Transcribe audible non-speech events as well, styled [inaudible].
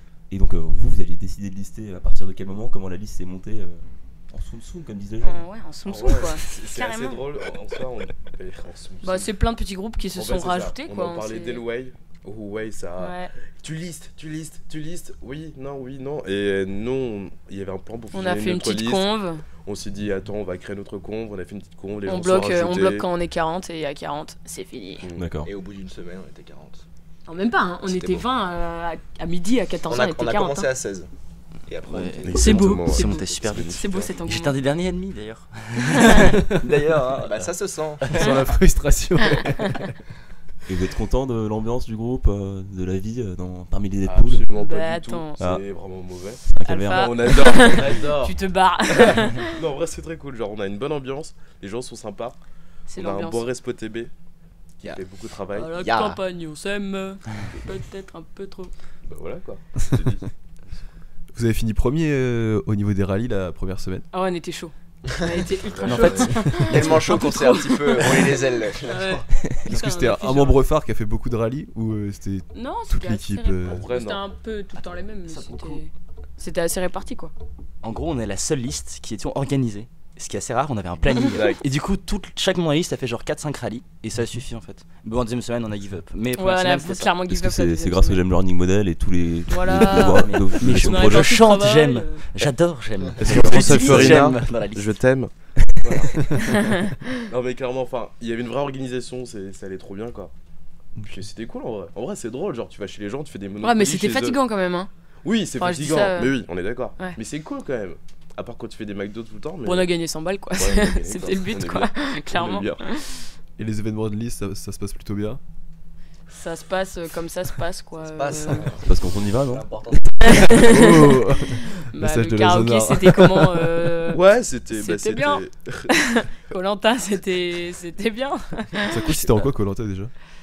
Et donc, euh, vous, vous avez décidé de lister à partir de quel moment, comment la liste s'est montée euh, en soum soum, comme disent les gens. en- ouais, en soum soum, Ah Ouais, quoi. c'est- C'est assez Carrément. drôle. En en soi, on. eh, en soum soum. Bah, c'est plein de petits groupes qui se En fait, sont bah, c'est ça. rajoutés, quoi. On en hein, parlait c'est- dès le Way. Oh, Way, ça. Ouais. Tu listes, tu listes, tu listes, oui, non, oui, non. Et euh, non, il y avait un plan pour On a fusionner fait une notre petite liste. conve. On s'est dit, attends, on va créer notre conve, on a fait une petite conve, les On gens bloque, sont euh, on rajoutés. bloque quand on est 40 et à 40, c'est fini. D'accord. Et au bout d'une semaine, on était 40. Non, même pas, hein, on C'était était beau. 20 euh, à, à midi, à 14 On ans, a, on était on a 40. commencé hein. à 16. Et après, on Ouais. était- Exactement, C'est beau, ouais. C'est beau. monté super vite. C'est beau cet J'étais un engouement. des derniers ennemis, d'ailleurs. d'ailleurs. hein. Bah, ça se sent. [laughs] Sans [laughs] la frustration. Et vous êtes content de l'ambiance du groupe, euh, de la vie euh, dans, parmi Ah. les Deadpool Absolument pas Bah, du attends. tout. C'est Ah. vraiment mauvais. Un calvaire. Alpha. Ah. On adore, [laughs] on adore. Tu te barres, [laughs] non, en vrai, c'est très cool. Genre, on a une bonne ambiance, les gens sont sympas. c'est On a un bon hein. l'ambiance. respo TB qui Yeah. fait beaucoup de travail. À la Ya. campagne, on s'aime. Peut-être un peu trop. Bah, voilà quoi. [laughs] C'est dit. Vous avez fini premier euh, au niveau des rallyes la première semaine. Ah ouais, on était chaud. On a été ultra Mais en chaud. fait- Tellement chaud qu'on s'est un petit peu roulé les ailes. Ouais. Est-ce Putain, que c'était on a un, fait un genre- membre phare qui a fait beaucoup de rallyes ou euh, c'était Non, toute c'était assez l'équipe, réparti. euh, En vrai, C'était non. un peu tout le temps les mêmes. mais Ça, pour le c'était- C'était assez réparti quoi. En gros, on est la seule liste qui étions organisés. Ce qui est assez rare, on avait un planning. Exact. Et du coup, toute, chaque mois de liste, ça fait genre 4-5 rallyes. Et ça suffit en fait. Bon, en deuxième semaine, on a give up. Mais Ouais, première on a semaine, c'était ça. clairement Parce give que up. la c'est c'est deuxième grâce au semaine. J'aime Learning Model et tous les. tous Voilà. les- tous les- tous les- Mais tous je On les projets. a je parti de chante, travail, j'aime. euh, J'adore, j'aime. Est-ce que François Utilise Florida- j'aime dans la liste. Je t'aime. Voilà. non mais clairement, enfin, il y avait une vraie organisation, c'est- ça allait trop bien quoi. Puis c'était cool en vrai. En vrai, c'est drôle, genre tu vas chez les gens, tu fais des monopolies Ouais, mais c'était chez fatigant quand même. hein. eux. Oui, c'est Enfin, je dis fatigant. ça, euh. Mais oui, on est d'accord. Ouais. Mais c'est cool quand même. À part quand tu fais des McDo tout le temps. Mais... Bon, on a [laughs] gagné 100 balles quoi. Ouais, on a gagné, [laughs] C'était quoi. le On but est quoi, bien. [laughs] clairement. On est bien. Et les événements de liste, ça, ça se passe [laughs] plutôt bien. Ça se passe euh, comme ça se passe quoi. Ça se passe. Euh, Parce qu'on y va, non L'important, Oh bah, Message le de karaoké Lazare. c'était comment euh, Ouais, c'était. C'était bien. Colanta c'était c'était bien. Ça consistait en quoi Colanta déjà